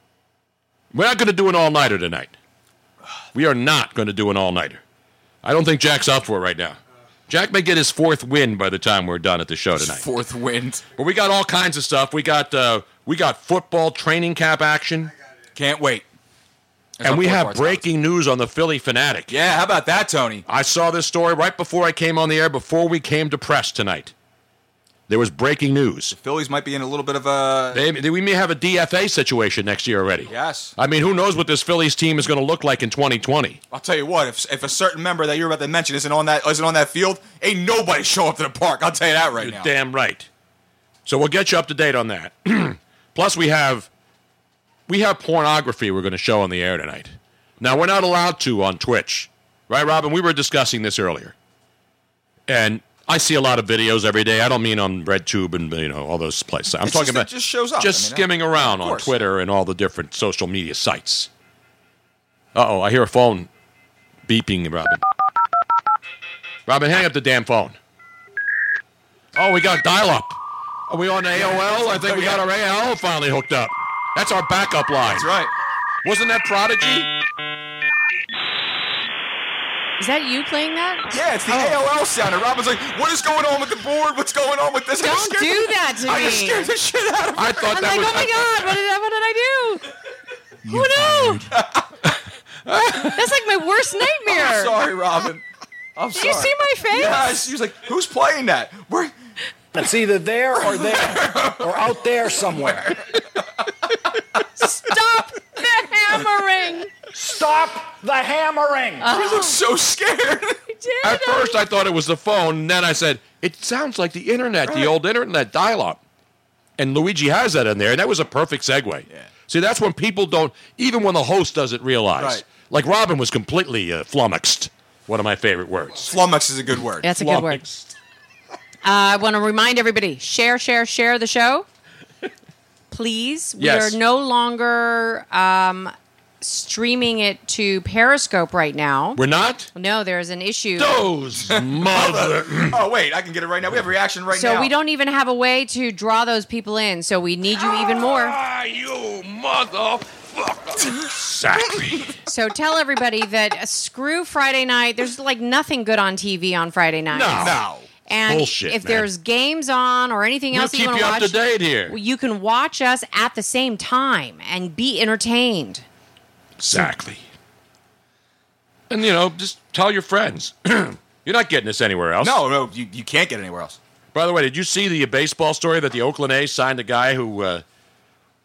We're not going to do an all nighter tonight. We are not going to do an all nighter. I don't think Jack's up for it right now. Jack may get his fourth win by the time we're done at the show tonight. Fourth wind. But we got all kinds of stuff. We got uh, we got football training cap action. Can't wait. That's and on we fourth have parts. breaking news on the Philly fanatic. Yeah, how about that, Tony? I saw this story right before I came on the air. Before we came to press tonight, there was breaking news. Phillies might be in a little bit of a. They, they- we may have a DFA situation next year already. Yes. I mean, who knows what this Phillies team is going to look like in 2020? I'll tell you what. If, if a certain member that you're about to mention isn't on that isn't on that field, ain't nobody show up to the park. I'll tell you that right You're now. damn right. So we'll get you up to date on that. Plus, we have we have pornography we're going to show on the air tonight. Now we're not allowed to on Twitch, right, Robin? We were discussing this earlier, and I see a lot of videos every day. I don't mean on RedTube and you know all those places. I'm It's talking just- about it just shows up. just I mean, skimming of around on course. Twitter and all the different social media sites. Uh oh, I hear a phone beeping, Robin. Robin, hang up the damn phone. Oh, we got dial up. Are we on AOL? I think we got our AOL finally hooked up. That's our backup line. That's right. Wasn't that Prodigy? Is that you playing that? Oh. Yeah, it's the AOL sound. And Robin's like, what is going on with the board? What's going on with this? I just Don't scared do the- that to I just me. scared the shit out of her. I thought I'm that like, was. oh my god, what did I, what did I do? Who knew? That's like my worst nightmare. I'm sorry, Robin. I'm Did sorry. you see my face? Yes. She was like, who's playing that? We're It's either there or there or out there somewhere. Stop the hammering. Stop the hammering. She looks so scared. At first, I thought it was the phone, and then I said, "It sounds like the internet, the old internet dial-up." And Luigi has that in there, and that was a perfect segue. Yeah. See, that's when people don't, even when the host doesn't realize. Right. Like Robin was completely uh, flummoxed. One of my favorite words. Flummox is a good word. That's a good word. Uh, I want to remind everybody: share, share, share the show, please. We Yes. are no longer um, streaming it to Periscope right now. We're not No, there is an issue. those mother. Oh wait, I can get it right now. We have reaction right so now. we don't even have a way to draw those people in. So we need you even more. Ah, you motherfucker! Exactly. So tell everybody that uh, screw Friday night. There's like nothing good on TV on Friday night. No. And Bullshit, if man. there's games on or anything We'll else that keep you want you to up watch, to date here. You can watch us at the same time and be entertained. Exactly. And you know, just tell your friends. You're not getting this anywhere else. No, no, you, you can't get anywhere else. By the way, did you see the baseball story that the Oakland A's signed a guy who uh,